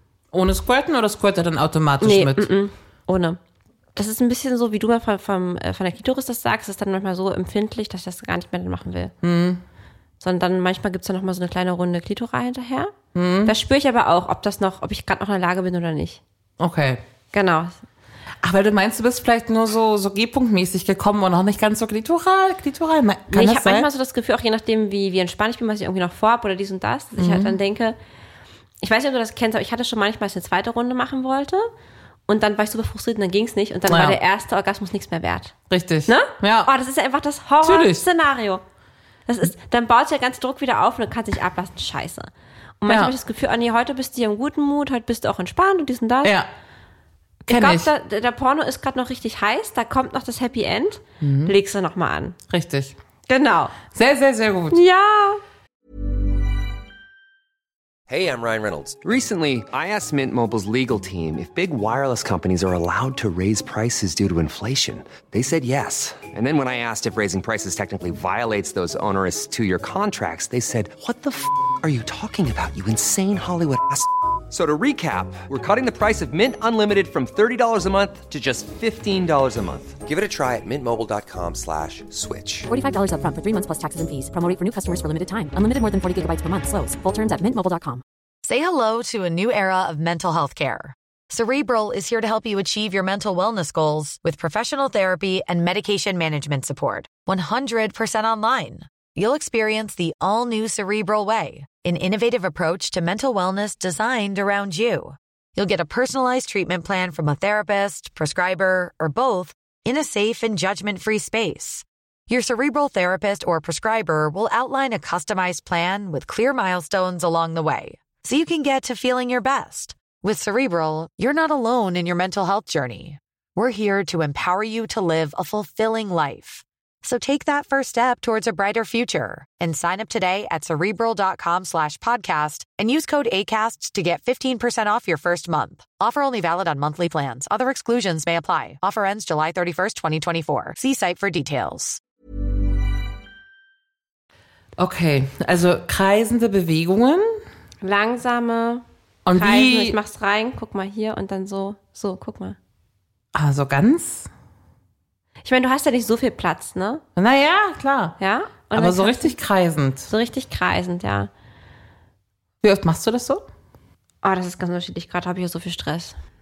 Ohne Squirten oder squirt er dann automatisch Nee, mit? mm, mm, ohne. Das ist ein bisschen so, wie du mal von, vom, äh, von der Klitoris das sagst, ist dann manchmal so empfindlich, dass ich das gar nicht mehr machen will. Hm. Sondern dann manchmal gibt's dann noch mal so eine kleine Runde Klitoral hinterher. Hm. Da spüre ich aber auch, ob das noch, ob ich gerade noch in der Lage bin oder nicht. Okay. Genau. Ach, weil du meinst, du bist vielleicht nur so, so G-Punkt-mäßig gekommen und auch nicht ganz so glitoral, glitoral. Me- Kann Nee, ich das habe sein? manchmal so das Gefühl, auch je nachdem, wie, wie entspannt ich bin, was ich irgendwie noch vorhab oder dies und das, dass ich Mhm. halt dann denke, ich weiß nicht, ob du das kennst, aber ich hatte schon manchmal, dass ich eine zweite Runde machen wollte und dann war ich super frustriert und dann ging's nicht und dann Ja. war der erste Orgasmus nichts mehr wert. Richtig. Ne? Ja. Oh, das ist ja einfach das Natürlich. Horror-Szenario. Das ist, dann baut sich der ganze Druck wieder auf und du kannst dich ablassen. Scheiße. Und manchmal Ja. habe ich das Gefühl, oh nee, heute bist du ja im guten Mut, heute bist du auch entspannt und dies und das. ja. ich Kenn glaube, ich. da, der Porno ist gerade noch richtig heiß, da kommt noch das Happy End, Mhm. legst du nochmal an. Richtig. Genau. Sehr, sehr, sehr gut. Ja. Hey, I'm Ryan Reynolds. Recently, I asked Mint Mobile's legal team if big wireless companies are allowed to raise prices due to inflation. They said yes. And then when I asked if raising prices technically violates those onerous two year contracts, they said, What the f are you talking about, you insane Hollywood ass? f- So to recap, we're cutting the price of Mint Unlimited from $30 a month to just $15 a month. Give it a try at mintmobile.com slash switch. $45 up front for three months plus taxes and fees. Promo rate for new customers for limited time. Unlimited more than 40 gigabytes per month. Slows. Full terms at mintmobile.com. Say hello to a new era of mental health care. Cerebral is here to help you achieve your mental wellness goals with professional therapy and medication management support. 100% online. You'll experience the all new Cerebral Way, an innovative approach to mental wellness designed around you. You'll get a personalized treatment plan from a therapist, prescriber, or both in a safe and judgment free space. Your cerebral therapist or prescriber will outline a customized plan with clear milestones along the way so you can get to feeling your best. With Cerebral, you're not alone in your mental health journey. We're here to empower you to live a fulfilling life. So take that first step towards a brighter future and sign up today at cerebral.com slash podcast and use code ACAST to get 15% off your first month. Offer only valid on monthly plans. Other exclusions may apply. Offer ends July 31st, 2024. See site for details. Okay. Also kreisende Bewegungen. Langsame Und Kreisen. wie. Ich mach's rein, guck mal hier und dann so, so, guck mal. also ganz. Ich meine, du hast ja nicht so viel Platz, ne? Naja, klar. Ja? Und aber dann so kannst- richtig kreisend. So richtig kreisend, ja. Wie oft machst du das so? Oh, das ist ganz unterschiedlich. Gerade habe ich ja so viel Stress.